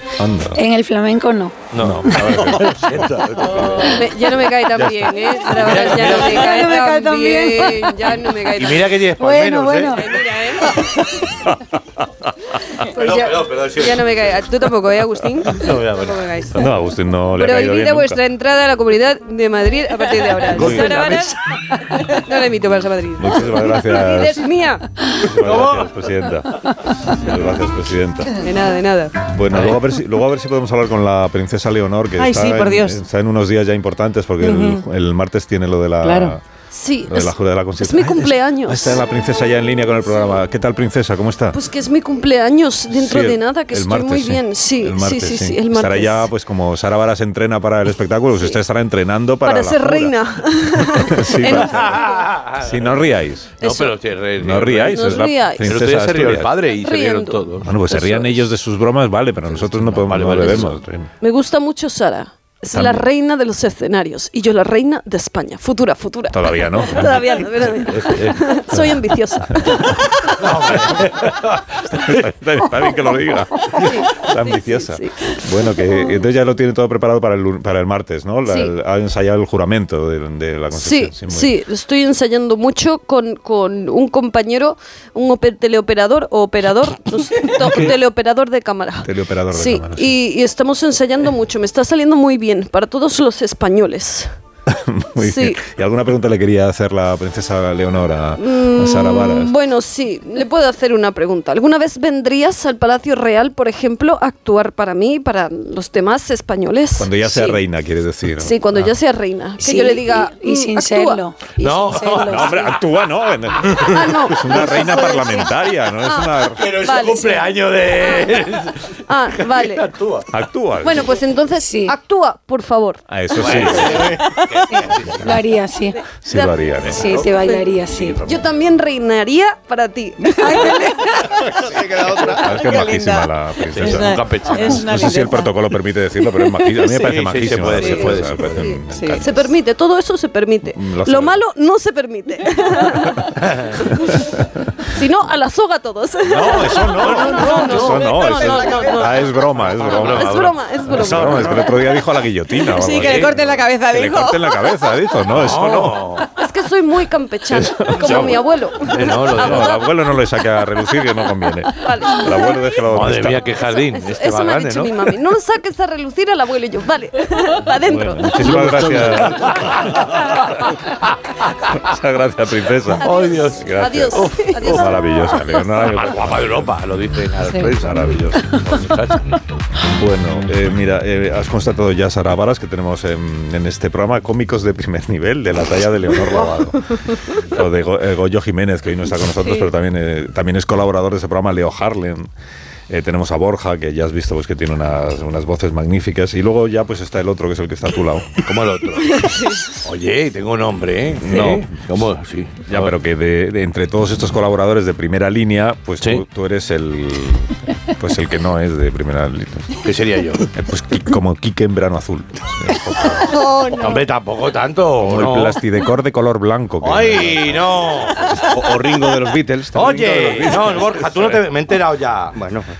En el flamenco no. No, no. Me- ya no me cae tan Ya bien, ¿eh? Mira, Ahora ya no me mira. cae, Ya no me cae tan tan bien. bien. Ya no me cae Y tan mira que tienes palmeros, Bueno, ¿eh? bueno. Mira, ¿eh? Pues Perdón, ya, perdón, perdón, sí. ya no me cae. Tú tampoco, ¿eh, Agustín? No, mira, bueno. Tampoco me caes. No, Agustín no le ha caído bien Prohibida nunca. vuestra entrada a la comunidad de Madrid a partir de ahora. Golpe en la Sara Varas, no la invito para Madrid. Muchísimas gracias. Madrid es mía. Muchísimas gracias, presidenta. Muchas gracias, presidenta. De nada, de nada. Bueno, luego a, ver si, luego a ver si podemos hablar con la princesa Leonor, que Ay, está, sí, por en, Dios. está en unos días ya importantes, porque el- Ujú. el, martes tiene lo de la, Claro. Sí, lo de la es- jura de la Es Constitución. mi Ay, cumpleaños. Está la princesa ya en línea con el programa. ¿Qué tal, princesa? ¿Cómo está? Pues que es mi cumpleaños dentro Sí, de el- nada, que el estoy martes, muy bien. Sí, El martes, sí, sí, sí, el martes. Estará ya, pues como Sara Vara se entrena para el espectáculo, pues usted estará entrenando para, Para la ser jura. reina. Pues Sí, En- para- sí, no ríais. No, pero te re- No ríais. No es la ríais. princesa Pero ustedes se rió el Asturias. padre y se Riendo. rieron todos. Bueno, pues se Eso rían ellos de sus bromas, vale, pero nosotros no podemos, no debemos. Me gusta mucho Sara. Es También. la reina de los escenarios y yo la reina de España. Futura, futura. Todavía no. Todavía no, todavía no. Soy ambiciosa. está, está bien que lo diga. Está ambiciosa. Bueno, que entonces ya lo tiene todo preparado para el, lun- para el martes, ¿no? La- Oh. Sí. el- ha ensayado el juramento de, de la Sí, Constitución. muy sí, lo estoy ensayando mucho con, con un compañero, un ope- teleoperador o operador, no sé, to- teleoperador de cámara. Teleoperador de sí, cámara, Y, y estamos ensayando mucho, me está saliendo muy bien para todos los españoles. Muy Sí. bien. ¿Y alguna pregunta le quería hacer la princesa Leonora a, a Sara Mm, Varas? Bueno, sí, le puedo hacer una pregunta. ¿Alguna vez vendrías al Palacio Real, por ejemplo, a actuar para mí, y para los demás españoles? Cuando ya sea Sí. reina, Ah. quieres decir. Sí, cuando ya sea reina. Que Sí, yo le diga. y- y mm, sin actúa. serlo. No, no, hombre, actúa, no. Ah, no. Es una reina parlamentaria, no es una. Pero es el Ah, Vale, sí. cumpleaños de. Ah, vale. Actúa. Actúa. Bueno, pues entonces actúa, por favor. Ah, eso sí. Lo haría, sí. Sí, lo haría, ¿no? Sí, te bailaría, sí. Yo también reinaría para ti. Ah, Es que es majísima la Es princesa. una- Nunca pensaba. es una no sé si el lindeza. protocolo permite decirlo, pero es majísima. A mí me Sí, parece sí, majísima. se puede, la se puede, princesa, se me parece un encanto. Se permite, todo eso se permite. Lo Lo hacemos. malo no se permite. si no, a la soga todos. No, eso no. Eso no, no, eso no, no, no. Ah, es broma, es Es broma. broma, es broma. Es broma, es que el otro día dijo a la guillotina. o Sí, algo que le así. corten la cabeza, Que le dijo. corten la cabeza, dijo. No, eso no. Es que soy muy campechana, como yo- mi abuelo. Eh, No, lo- no, el abuelo no le saca a relucir que no conviene. El abuelo déjelo donde Madre está. mía, qué jardín. este Eso me ha Bagane, dicho ¿no? mi mami. No saques a relucir al abuelo y yo. Vale, para adentro. Muchísimas gracias. Muchas gracias, princesa. Ay, Dios. Gracias. Adiós, adiós. Maravillosa, Leonora. Más guapa de Europa, lo dicen a la Sí. prensa. Maravilloso. Bueno, eh, mira, eh, has constatado ya, Sara Varas, que tenemos en, en este programa cómicos de primer nivel, de la talla de Leonor Lavado. O de Go- eh, Goyo Jiménez, que hoy no está con nosotros, Sí. pero también, eh, también es colaborador de ese programa, Leo Harlem. Eh, tenemos a Borja, que ya has visto pues, que tiene unas, unas voces magníficas. Y luego ya pues está el otro, que es el que está a tu lado. ¿Cómo el otro? Oye, tengo nombre, ¿eh? No. ¿Cómo? Sí. Ya, pero que de, de entre todos estos colaboradores de primera línea, pues tú, tú eres el pues el que no es de primera línea. ¿Qué sería yo? Pues qui- como Quique en verano azul. Oh, No, Hombre, tampoco tanto. Como ¿no? el plastidecor de color blanco. que- ¡Ay, no! o, o Ringo de los Beatles. también Ringo de los Oye, Beatles. no, Borja, tú no te. Me he enterado ya. Bueno,